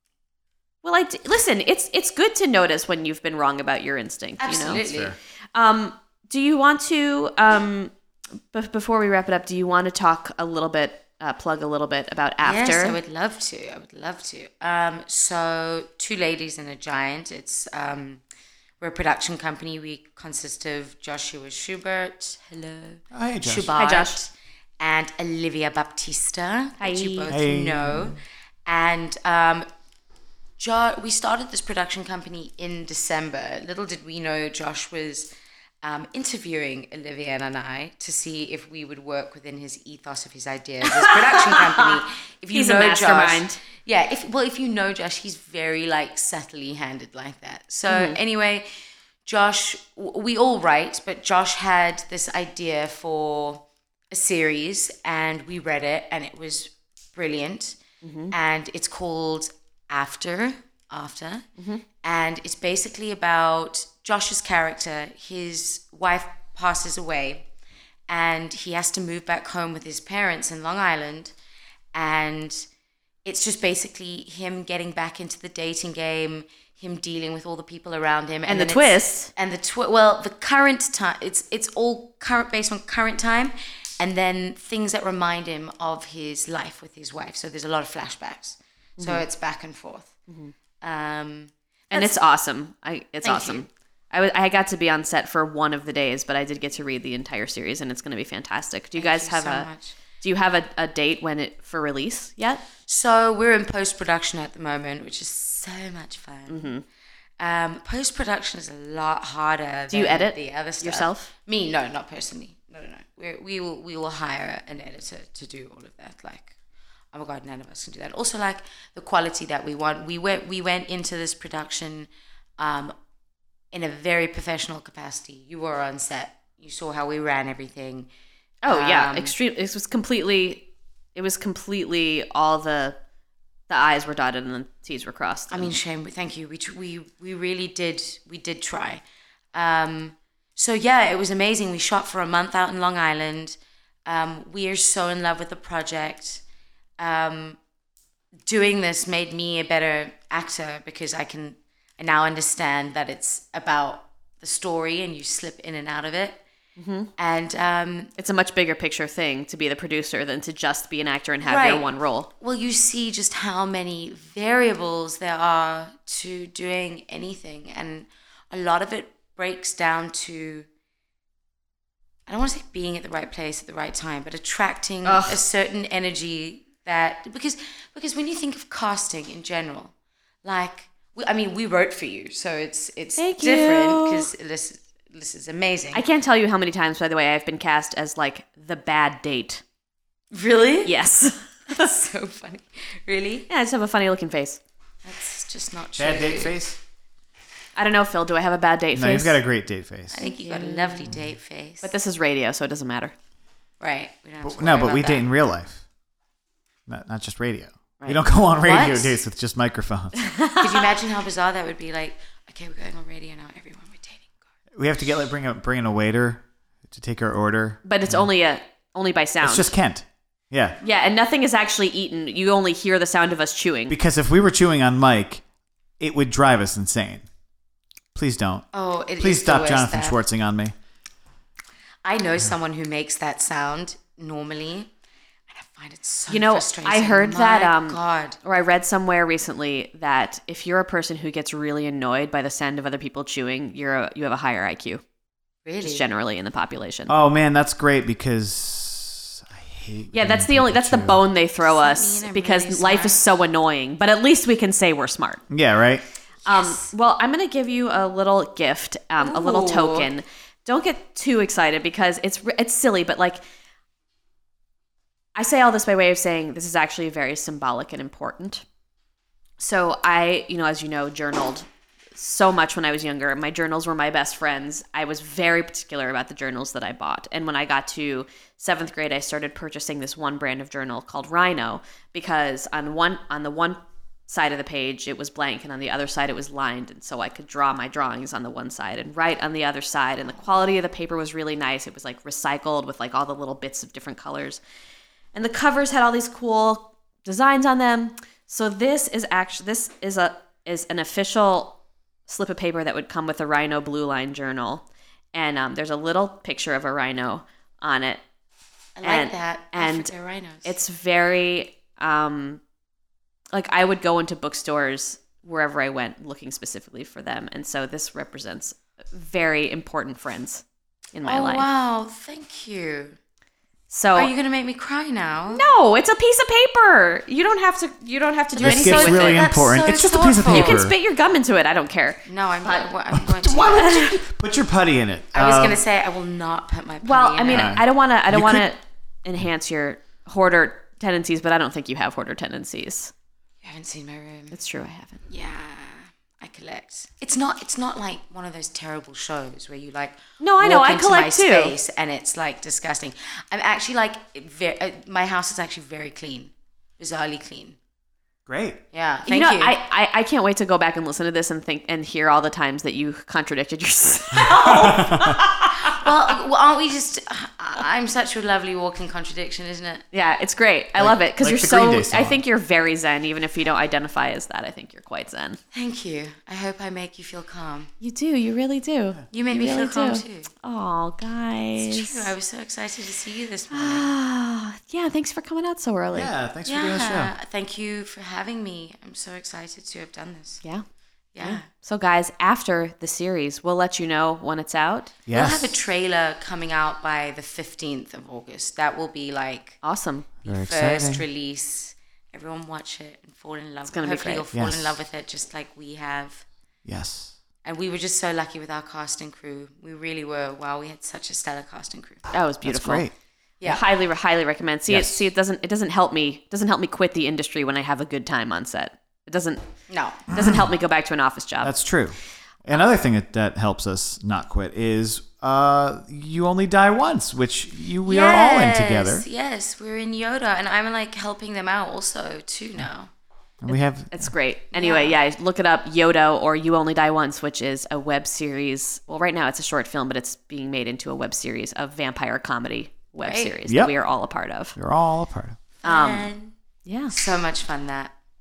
Well, I d- listen. It's it's good to notice when you've been wrong about your instinct. You know. Absolutely. Um, do you want to, um, b- before we wrap it up, do you want to talk a little bit, uh, plug a little bit about after? Yes, I would love to. I would love to. Um, so, Two Ladies and a Giant. It's um, we're a production company. We consist of Joshua Schubert. Hello. Oh, hey, Josh. Hi, Schubert. Josh. And Olivia Baptista, Hi. which you both Hey. know. And um, Jo- we started this production company in December. Little did we know Josh was um, interviewing Olivia and I to see if we would work within his ethos of his idea of his production company. If you He's a know mastermind. Josh, yeah. If well, if you know Josh, he's very like subtly handed like that. So anyway, Josh, w- we all write, but Josh had this idea for a series, and we read it, and it was brilliant. And it's called After After, and it's basically about Josh's character. His wife passes away, and he has to move back home with his parents in Long Island, and it's just basically him getting back into the dating game, him dealing with all the people around him, And the then it's- twists. and the twi- well, the current time. It's it's all current based on current time, and then things that remind him of his life with his wife. So there's a lot of flashbacks. So Mm-hmm. it's back and forth. Um, and it's awesome. I it's Thank you. awesome. I wa- I got to be on set for one of the days, but I did get to read the entire series, and it's going to be fantastic. Do you guys you have so a much. Do Do you have a, a date when it for release yet? So we're in post production at the moment, which is so much Mm-hmm. fun. Um, post production is a lot harder. Do you than edit the other stuff. yourself? Me, no, not personally. No, no, no. We're, we will we will hire an editor to do all of that. Like, oh my god, none of us can do that. Also, like the quality that we want. We went we went into this production um, in a very professional capacity. You were on set. You saw how we ran everything. Oh yeah, Um, extreme. It was completely. It was completely all the the I's were dotted and the T's were crossed. I mean, shame. but Thank you. We tr- we we really did. We did try. Um, so yeah, it was amazing. We shot for a month out in Long Island. Um, we are so in love with the project. Um, doing this made me a better actor because I can I now understand that it's about the story and you slip in and out of it. And um, it's a much bigger picture thing to be the producer than to just be an actor and have your Right. one role. well, you see just how many variables there are to doing anything. And a lot of it breaks down to, I don't want to say being at the right place at the right time, but attracting Ugh. a certain energy that, because, because when you think of casting in general, like, we, I mean, we wrote for you, so it's, it's Thank different you. because this, this is amazing. I can't tell you how many times, by the way, I've been cast as like the bad date. really? Yes. That's so funny. Really? yeah, I just have a funny looking face. That's just not true. Bad date face? I don't know, Phil. Do I have a bad date No, face? you've got a great date face. I think you got a lovely date face. But this is radio, so it doesn't matter. right. We don't have to But- no, worry but we about date that. in real life, not, not just radio. Right. We don't go on radio What? dates with just microphones. Could you imagine how bizarre that would be? Like, okay, we're going on radio now. Everyone we're dating. we have to get like bring a bring in a waiter to take our order. But it's only a only by sound. It's just Kent. Yeah, yeah, and nothing is actually eaten. You only hear the sound of us chewing. because if we were chewing on mic, it would drive us insane. Please don't. Oh, it is Please the stop worst, Jonathan that. Schwartzing on me. I know someone who makes that sound normally, and I find it so you know, frustrating. I heard My that um God, or I read somewhere recently that if you're a person who gets really annoyed by the sound of other people chewing, you're a, you have a higher IQ really? just generally in the population. Oh man, that's great because I hate. yeah, when that's the only people that's the chew. bone they throw Does that us mean I'm because really life is so smart? annoying, but at least we can say we're smart. Yeah, right. Um, well, I'm going to give you a little gift, um, a little Ooh. token. Don't get too excited because it's it's silly, but like I say all this by way of saying this is actually very symbolic and important. So I, you know, as you know, journaled so much when I was younger. My journals were my best friends. I was very particular about the journals that I bought. And when I got to seventh grade, I started purchasing this one brand of journal called Rhino because on one on the one side of the page it was blank and on the other side it was lined and so I could draw my drawings on the one side and write on the other side and the quality of the paper was really nice. It was like recycled with like all the little bits of different colors and the covers had all these cool designs on them. So this is actually this is a is an official slip of paper that would come with a Rhino Blue Line journal, and um, there's a little picture of a rhino on it. I like and- that. and Africa rhinos. It's very um, like I would go into bookstores wherever I went looking specifically for them, and so this represents very important friends in my oh life. wow, thank you. So Are you gonna make me cry now? no, it's a piece of paper. You don't have to. You don't have to do This anything gets with really it. That's important. so it's just a piece of thoughtful. paper. You You can spit your gum into it. I don't care. No, I'm. I'm going to. Why would you put your putty in it? I was Um, gonna say I will not put my. Well, pony I in mean, uh, it. Right. I don't want to. I don't You want to enhance your hoarder tendencies, but I don't think you have hoarder tendencies. you haven't seen my room. It's true, I haven't. Yeah, I collect. It's not. It's not like one of those terrible shows where you like. No, I know, walk I into collect my too. Space and it's like disgusting. I'm actually like very. Uh, my house is actually very clean, bizarrely clean. Great. Yeah, you thank know, you. I, I I can't wait to go back and listen to this and think and hear all the times that you contradicted yourself. well, well, aren't we just? I'm such a lovely walking contradiction, isn't it? yeah, it's great. I love it because like you're the Green so. Day I song. think you're very zen, even if you don't identify as that. I think you're quite zen. Thank you. I hope I make you feel calm. You do. You really do. You make me really feel calm do. too. Oh, It's true. guys. I was so excited to see you this morning. Ah, yeah. Thanks for coming out so early. Yeah. Thanks for doing the show. yeah. Thank you for having me. I'm so excited to have done this. Yeah. Yeah. So, guys, after the series, we'll let you know when it's out. Yes. We'll have a trailer coming out by the 15th of August. That will be like Awesome. the Very first exciting. release. Everyone watch it and fall in love. It's gonna be Hopefully great. you'll fall Yes. in love with it just like we have. yes. And we were just so lucky with our cast and crew. We really were. Wow, we had such a stellar cast and crew. That was That's beautiful. great. Yeah. Highly, highly recommend. See Yes. it. See it doesn't. It doesn't help me. Doesn't help me quit the industry when I have a good time on set. It doesn't. No. Doesn't help me go back to an office job. That's true. Another thing that, that helps us not quit is uh, you only die once, which you we are all in together. Yes, Yes, we're in Yoda, and I'm like helping them out also too now. And we have It's great. Anyway, yeah. Yeah. look it up, Yodo or You Only Die Once, which is a web series. Well, right now it's a short film, but it's being made into a web series, a vampire comedy web Great. series Yep. that we are all a part of. you're all a part of. Fun. Yeah. so much fun that.